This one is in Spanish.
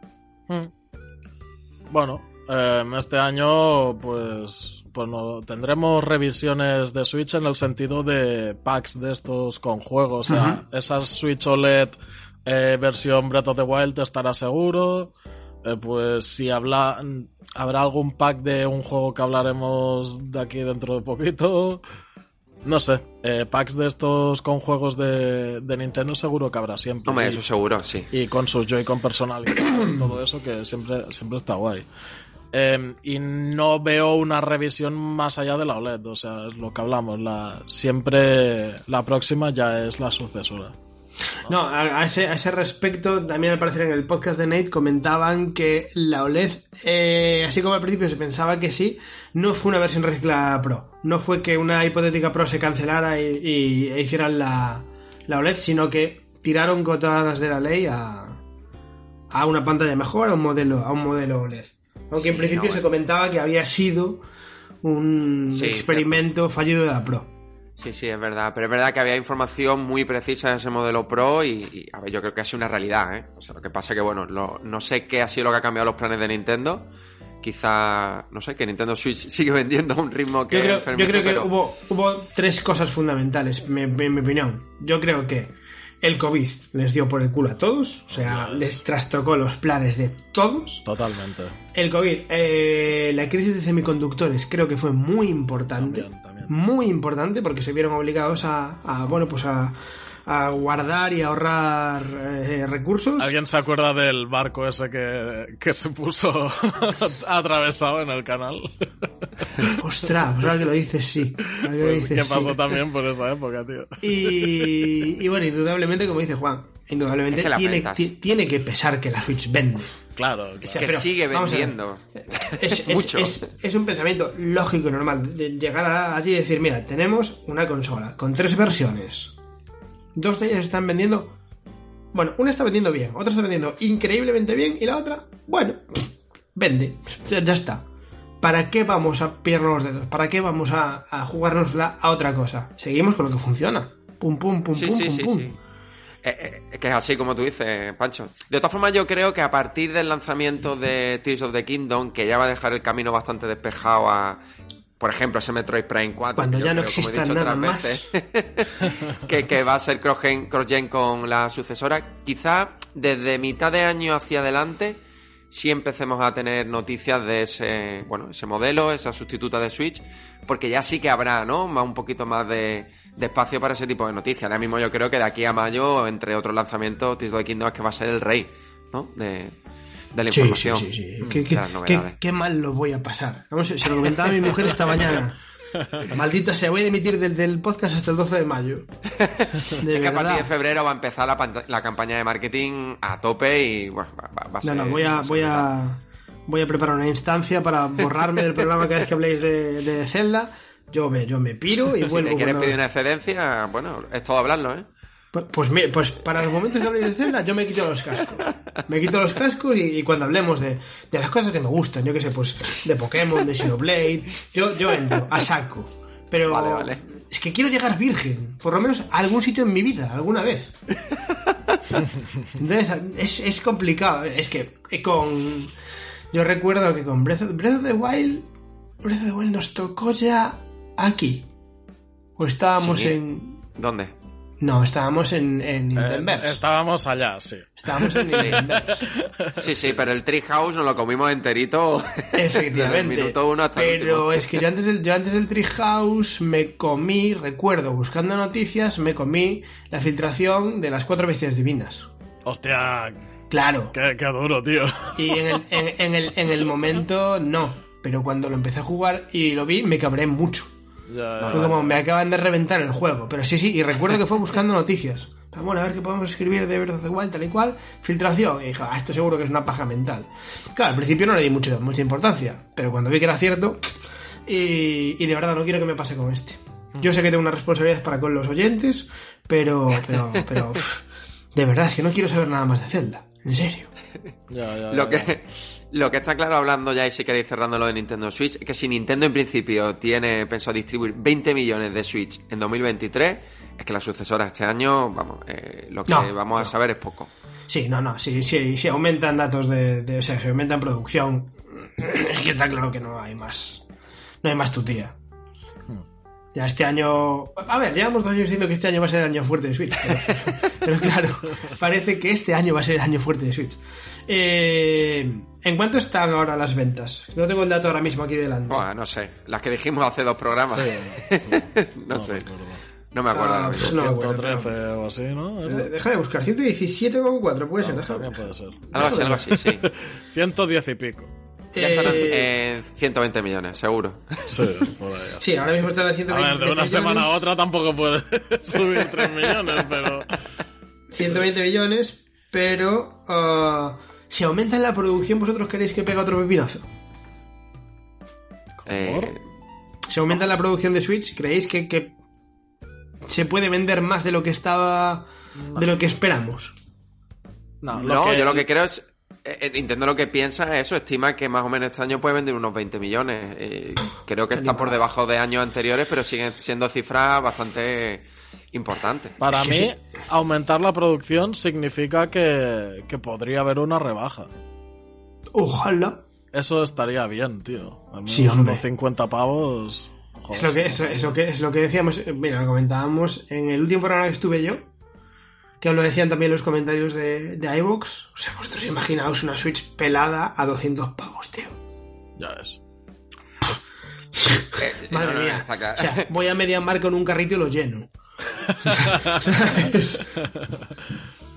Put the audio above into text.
Mm. Bueno, eh, este año pues, pues no, tendremos revisiones de Switch en el sentido de packs de estos con juegos. O sea, esas Switch OLED eh, versión Breath of the Wild estará seguro. Eh, pues si habla, habrá algún pack de un juego que hablaremos de aquí dentro de poquito. no sé, eh, packs de estos con juegos de, de Nintendo seguro que habrá siempre. Hombre, Y- eso seguro, sí. y con sus Joy-Con personalizados y todo eso que siempre, siempre está guay. Eh, y no veo una revisión más allá de la OLED, o sea, es lo que hablamos, la, siempre la próxima ya es la sucesora. No, a, ese, respecto, también al parecer en el podcast de Nate comentaban que la OLED, eh, así como al principio se pensaba que sí, no fue una versión reciclada Pro. No fue que una hipotética Pro se cancelara y, y- e hicieran la, la OLED, sino que tiraron con de la ley a, a una pantalla mejor, a un modelo, a un modelo OLED. Aunque Sí, en principio no, se bueno. comentaba que había sido un Sí, experimento fallido de la Pro. Sí, sí, es verdad. Pero es verdad que había información muy precisa de ese modelo Pro y, y, a ver, yo creo que ha sido una realidad, ¿eh? O sea, lo que pasa es que, bueno, lo- no sé qué ha sido lo que ha cambiado los planes de Nintendo. Quizá, no sé, que Nintendo Switch sigue vendiendo a un ritmo que Yo creo, yo creo que pero- hubo, hubo tres cosas fundamentales, me- me- en mi opinión. Yo creo que el COVID les dio por el culo a todos, o sea, les trastocó los planes de todos. Totalmente. El COVID, eh, la crisis de semiconductores creo que fue muy importante. También, también. Muy importante porque se vieron obligados a, a, bueno, pues a, a guardar y ahorrar eh, recursos. ¿Alguien se acuerda del barco ese que, que se puso atravesado en el canal? Ostras, pues ahora que lo dices, sí. Que Pues, dices, ¿Qué pasó sí. también por esa época, tío? Y, y bueno, indudablemente, como dice Juan, indudablemente Es que la tiene, tiene que pesar que la Switch vende. Claro, claro. sea, que pero, sigue vendiendo. Es, es- Mucho. es- es un pensamiento lógico y normal. De llegar a- allí y decir, mira, tenemos una consola con tres versiones. Dos de ellas están vendiendo. Bueno, una está vendiendo bien, otra está vendiendo increíblemente bien y la otra, bueno, vende. Ya, ya está. ¿Para qué vamos a pillarnos los dedos? ¿Para qué vamos a, a jugárnosla a otra cosa? Seguimos con lo que funciona. Pum, pum, pum, Sí, pum, sí, pum, sí, pum. sí. Eh, eh, que es así como tú dices, Pancho. De todas formas, yo creo que a partir del lanzamiento de Tears of the Kingdom, que ya va a dejar el camino bastante despejado a, por ejemplo, ese Metroid Prime 4. Cuando ya no creo, he exista dicho nada más. veces, que, que va a ser cross-gen, cross-gen con la sucesora. Quizá desde mitad de año hacia adelante sí empecemos a tener noticias de ese, bueno, ese modelo, esa sustituta de Switch, porque ya sí que habrá, ¿no? Más, un poquito más de, de espacio para ese tipo de noticias. Ahora mismo yo creo que de aquí a mayo, entre otros lanzamientos, Tears of the Kingdom es que va a ser el rey, ¿no? De, de la información. sí, sí, sí. Mm, ¿Qué, mal lo voy a pasar. Vamos, se lo comentaba a mi mujer esta mañana. Maldita sea, voy a emitir del, del podcast hasta el 12 de mayo. De es que a partir de febrero va a empezar la, la campaña de marketing a tope y bueno, va, a No, ser. no, voy a, voy a, voy a preparar una instancia para borrarme del programa cada vez que habléis de, de Zelda. Yo me, yo me piro y Si vuelvo. te quieres cuando- pedir una excedencia, bueno, es todo hablarlo, ¿eh? Pues, pues, pues para los momentos que habléis de Zelda, yo me quito los cascos. Me quito los cascos y, y cuando hablemos de, de las cosas que me gustan, yo qué sé, pues de Pokémon, de Xenoblade, yo, yo entro a saco. Pero Vale, vale. es que quiero llegar virgen, por lo menos a algún sitio en mi vida, alguna vez. Entonces, es, es complicado. Es que eh, con. Yo recuerdo que con Breath of, Breath of the Wild. Breath of the Wild nos tocó ya aquí. O estábamos Sí. en. ¿Dónde? No, estábamos en, en Eh, Nintendo. estábamos allá, sí. Estábamos en Nintendo. Sí, sí, pero el Treehouse nos lo comimos enterito. Desde el Efectivamente. minuto uno hasta el Pero último. es que yo antes, del, yo antes del Treehouse me comí, recuerdo, buscando noticias, me comí la filtración de las cuatro bestias divinas. Hostia, Claro. qué, qué duro, tío. Y en el, en, en el, en el momento no. Pero cuando lo empecé a jugar y lo vi, me cabré mucho. Fue como, me acaban de reventar el juego. Pero sí, sí, y recuerdo que fue buscando noticias. Vamos a ver qué podemos escribir de Breath of the Wild, tal y cual. Filtración. Y dije, ah, esto seguro que es una paja mental. Claro, al principio no le di mucho, mucha importancia. Pero cuando vi que era cierto. Y, de verdad, no quiero que me pase con este. Yo sé que tengo una responsabilidad para con los oyentes. Pero, pero, pero. de verdad, es que no quiero saber nada más de Zelda. En serio. Ya, ya, Lo ya, ya. que, lo que está claro hablando ya, y si queréis cerrando lo de Nintendo Switch, es que si Nintendo en principio tiene pensado distribuir 20 millones de Switch en 2023, es que la sucesora este año, vamos, eh, lo que No, vamos a saber es poco. Sí, no, no, sí, sí, sí aumentan datos de, de- o sea, si aumentan producción, es que está claro que no hay más, no hay más tutía. Ya este año. A ver, llevamos dos años diciendo que este año va a ser el año fuerte de Switch. Pero, pero claro, parece que este año va a ser el año fuerte de Switch. Eh, ¿En cuánto están ahora las ventas? No tengo el dato ahora mismo aquí delante. No sé. Las que dijimos hace dos programas. Sí, sí. no, sé. No me acuerdo. Ah, ahora mismo. pues no, bueno, 113 o así, ¿no? Era? Eh, Déjame buscar. 117,4 puede ser, No, déjame. puede ser. Algo así, algo así, sí. 110 y pico. Ya estarán Eh, en 120 millones, seguro. Sí, por ahí. Sí, ahora mismo están en A 120 ver, de una millones. semana a otra tampoco puede subir 3 millones, pero... 120 millones, pero ah, si aumenta la producción, ¿vosotros queréis que pegue otro pepinazo? Eh, Si aumenta la producción de Switch, ¿creéis que, que se puede vender más de lo que estaba. de lo que esperamos? No, lo no, que- yo lo que creo es. Eh, eh, Nintendo lo que piensa es eso, estima que más o menos este año puede vender unos 20 millones. Eh, creo que está por debajo de años anteriores, pero siguen siendo cifras bastante importantes. Para Es que mí, sí. aumentar la producción significa que, que podría haber una rebaja. Ojalá. Eso estaría bien, tío. Al menos Sí, hombre. unos 50 pavos. joder, Es lo que, es, lo que, es lo que decíamos, mira, lo comentábamos en el último programa que estuve yo, que os lo decían también los comentarios de, de iVoox. O sea, vosotros imaginaos una Switch pelada a 200 pavos, tío. Ya ves. Eh, Madre no, no, mía. O sea, voy a Mediamar con un carrito y lo lleno.